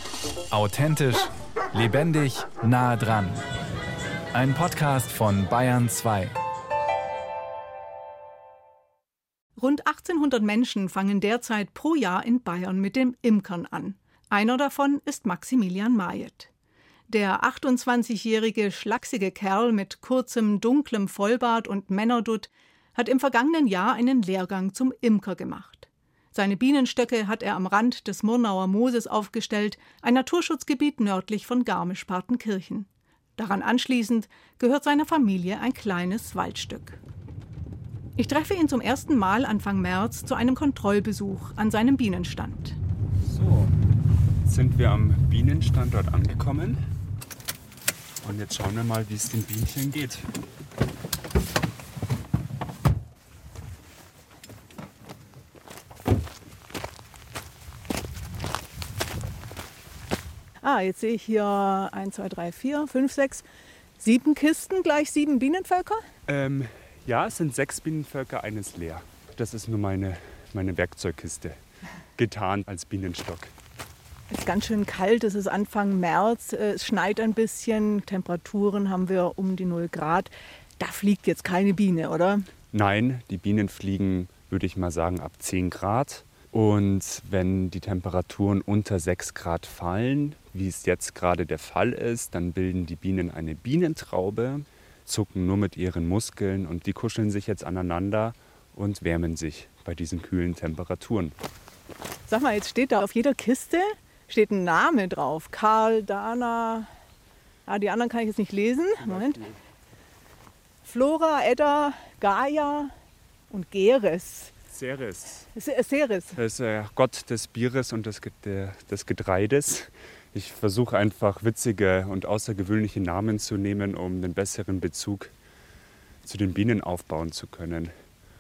Authentisch, lebendig, nah dran. Ein Podcast von Bayern 2. Rund 1800 Menschen fangen derzeit pro Jahr in Bayern mit dem Imkern an. Einer davon ist Maximilian Mayet. Der 28-jährige schlachsige Kerl mit kurzem, dunklem Vollbart und Männerdutt hat im vergangenen Jahr einen Lehrgang zum Imker gemacht. Seine Bienenstöcke hat er am Rand des Murnauer Mooses aufgestellt, ein Naturschutzgebiet nördlich von Garmisch-Partenkirchen. Daran anschließend gehört seiner Familie ein kleines Waldstück. Ich treffe ihn zum ersten Mal Anfang März zu einem Kontrollbesuch an seinem Bienenstand. So, jetzt sind wir am Bienenstandort angekommen. Und jetzt schauen wir mal, wie es den Bienchen geht. Ah, jetzt sehe ich hier 1, 2, 3, 4, 5, 6, 7 Kisten, gleich sieben Bienenvölker. Ähm, ja, es sind sechs Bienenvölker, eines leer. Das ist nur meine, meine Werkzeugkiste. Getan als Bienenstock. Es ist ganz schön kalt, es ist Anfang März, äh, es schneit ein bisschen, Temperaturen haben wir um die 0 Grad. Da fliegt jetzt keine Biene, oder? Nein, die Bienen fliegen, würde ich mal sagen, ab 10 Grad. Und wenn die Temperaturen unter 6 Grad fallen, wie es jetzt gerade der Fall ist, dann bilden die Bienen eine Bienentraube, zucken nur mit ihren Muskeln und die kuscheln sich jetzt aneinander und wärmen sich bei diesen kühlen Temperaturen. Sag mal, jetzt steht da auf jeder Kiste steht ein Name drauf. Karl, Dana. Ah, die anderen kann ich jetzt nicht lesen. Moment. Flora, Edda, Gaia und Geres. Ceres. Ceres. Das ist der Gott des Bieres und des, des Getreides. Ich versuche einfach witzige und außergewöhnliche Namen zu nehmen, um einen besseren Bezug zu den Bienen aufbauen zu können.